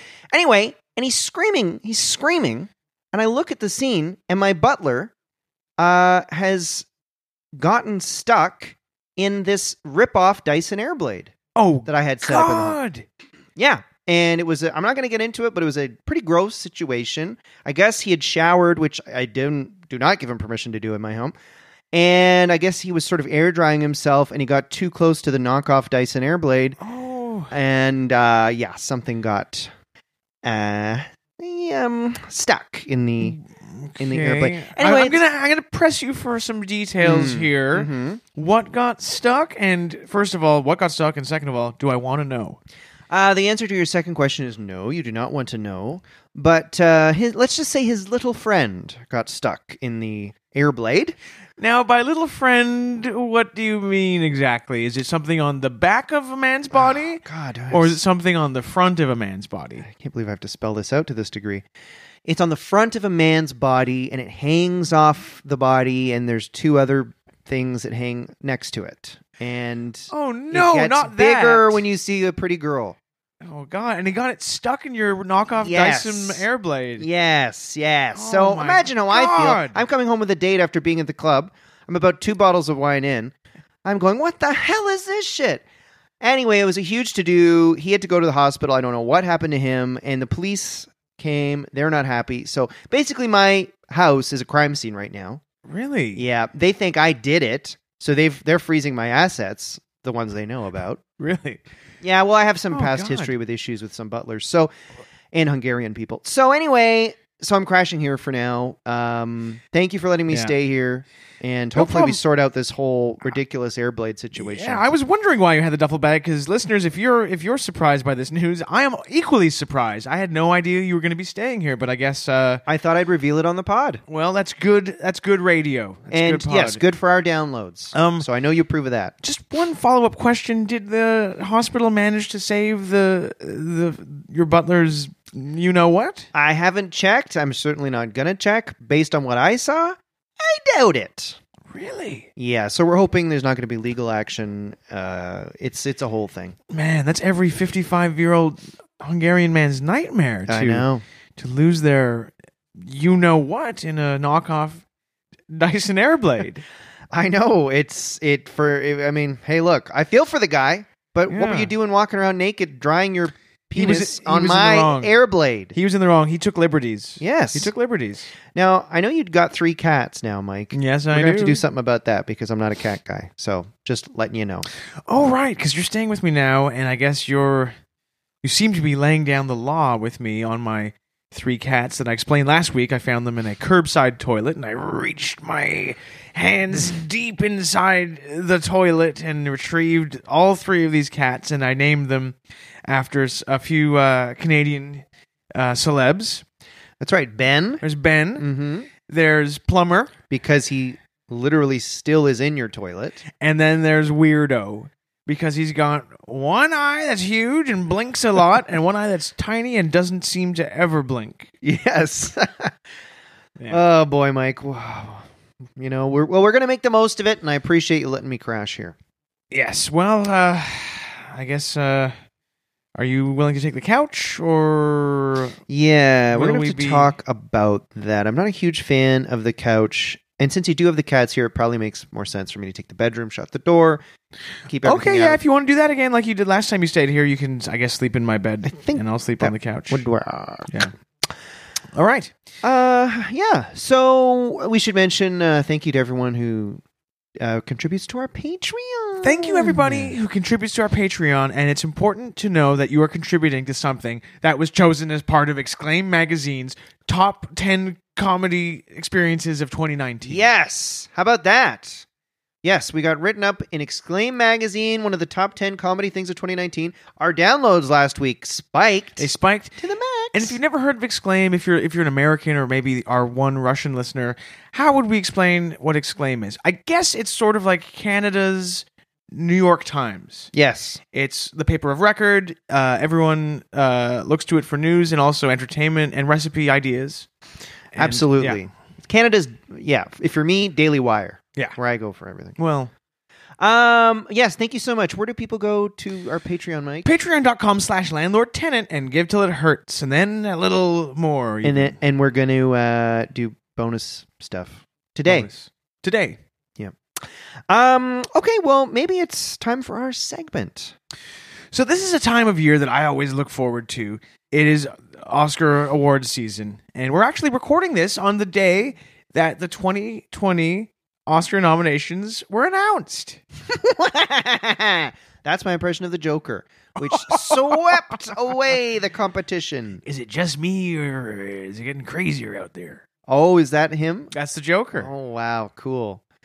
Anyway, and he's screaming. He's screaming, and I look at the scene, and my butler uh, has gotten stuck in this rip-off Dyson Airblade oh that I had set up in the home. God! Yeah. And it was, a, I'm not going to get into it, but it was a pretty gross situation. I guess he had showered, which I didn't, do not give him permission to do in my home. And I guess he was sort of air drying himself and he got too close to the knockoff Dyson Airblade. Oh. And uh, yeah, something got uh, um, stuck in Hmm. the. In the airplane. Mm, Okay. Anyway, I, am it's- gonna I'm gonna press you for some details Mm, here. Mhm. What got stuck? And first of all, what got stuck? And second of all, do I want to know? Uh, the answer to your second question is no, you do not want to know. But uh, his, let's just say his little friend got stuck in the airblade. Now, by little friend, what do you mean exactly? Is it something on the back of a man's body, Ah, God, or is it something on the front of a man's body? I can't believe I have to spell this out to this degree. It's on the front of a man's body and it hangs off the body, and there's two other things that hang next to it. And Oh no, it gets not that. bigger when you see a pretty girl. Oh god, and he got it stuck in your knockoff Yes. Dyson Airblade. Yes, yes. Oh so my imagine how I feel. God. I'm coming home with a date after being at the club. I'm about two bottles of wine in. I'm going, what the hell is this shit? Anyway, it was a huge to do. He had to go to the hospital. I don't know what happened to him. And the police came. They're not happy. So basically, my house is a crime scene right now. Really? Yeah, they think I did it. So they've they're freezing my assets, the ones they know about. Really? Yeah, well, I have some Oh, past God. history with issues with some butlers, so and Hungarian people. So anyway, so I'm crashing here for now. Um, thank you for letting me Yeah. stay here, and No hopefully we problem. sort out this whole ridiculous airblade situation. Yeah, I was wondering why you had the duffel bag because listeners, if you're if you're surprised by this news, I am equally surprised. I had no idea you were going to be staying here, but I guess uh, I thought I'd reveal it on the pod, well, that's good. That's good radio. That's and good pod. yes, good for our downloads. Um, so I know you approve of that. Just one follow up question: Did the hospital manage to save the the your butler's you know what? I haven't checked. I'm certainly not gonna check based on what I saw. I doubt it. Really, Yeah, so we're hoping there's not going to be legal action. Uh, it's it's a whole thing. man, that's every fifty five year old Hungarian man's nightmare. To, I know. to lose their you know what in a knockoff Dyson Airblade. I know it's it for. I mean, hey, look, I feel for the guy, but what were Yeah. you doing walking around naked, drying your He was- penis he on was in the my wrong. airblade? He was in the wrong. He took liberties. yes. He took liberties. now I know you'd got three cats now, Mike. Yes, We're Mm, I gonna have to do something about that because I'm not a cat guy. So just letting you know. Oh, right, because you're staying with me now, and I guess you're you seem to be laying down the law with me on my three cats that I explained last week. I found them in a curbside toilet, and I reached my hands deep inside the toilet and retrieved all three of these cats, and I named them after s- a few uh, Canadian uh, celebs. That's right, Ben. There's Ben. Mm-hmm. There's Plumber. Because he literally still is in your toilet. And then there's Weirdo because he's got one eye that's huge and blinks a lot, and one eye that's tiny and doesn't seem to ever blink. Yes. Yeah. Oh boy, Mike. Wow. You know, we're well, we're gonna make the most of it, and I appreciate you letting me crash here. Yes. Well, uh, I guess. Uh, are you willing to take the couch or? Yeah, we're Will gonna we have to be- talk about that. I'm not a huge fan of the couch, and since you do have the cats here, it probably makes more sense for me to take the bedroom, shut the door, keep everything. Okay. Yeah. out. If you want to do that again, like you did last time you stayed here, you can. I uh, guess sleep in my I bed, think and I'll sleep that on the couch. would work. Yeah. All right. Uh, yeah. So we should mention uh, thank you to everyone who uh, contributes to our Patreon. Thank you, everybody who contributes to our Patreon, and it's important to know that you are contributing to something that was chosen as part of Exclaim Magazine's top 10 comedy experiences of 2019. Yes. How about that? Yes, we got written up in Exclaim magazine, one of the top 10 comedy things of 2019. Our downloads last week spiked They spiked. to the max. And if you've never heard of Exclaim, if you're if you're an American or maybe our one Russian listener, how would we explain what Exclaim is? I guess it's sort of like Canada's New York Times. Yes. It's the paper of record. Uh, everyone uh, looks to it for news and also entertainment and recipe ideas. And- Absolutely. yeah. Canada's yeah, if for me, Daily Wire. Yeah. Where I go for everything. Well, Um, yes, thank you so much. Where do people go to our Patreon, Mike? patreon.com slash landlord tenant and give till it hurts and then a little more. and then, and we're going to uh do bonus stuff today. Bonus. Today. Um, okay, well, maybe it's time for our segment. So this is a time of year that I always look forward to. It is Oscar awards season, and we're actually recording this on the day that the 2020 Oscar nominations were announced. That's my impression of the Joker, which swept away the competition. Is it just me, or is it getting crazier out there? Oh, is that him? That's the Joker. Oh, wow, cool.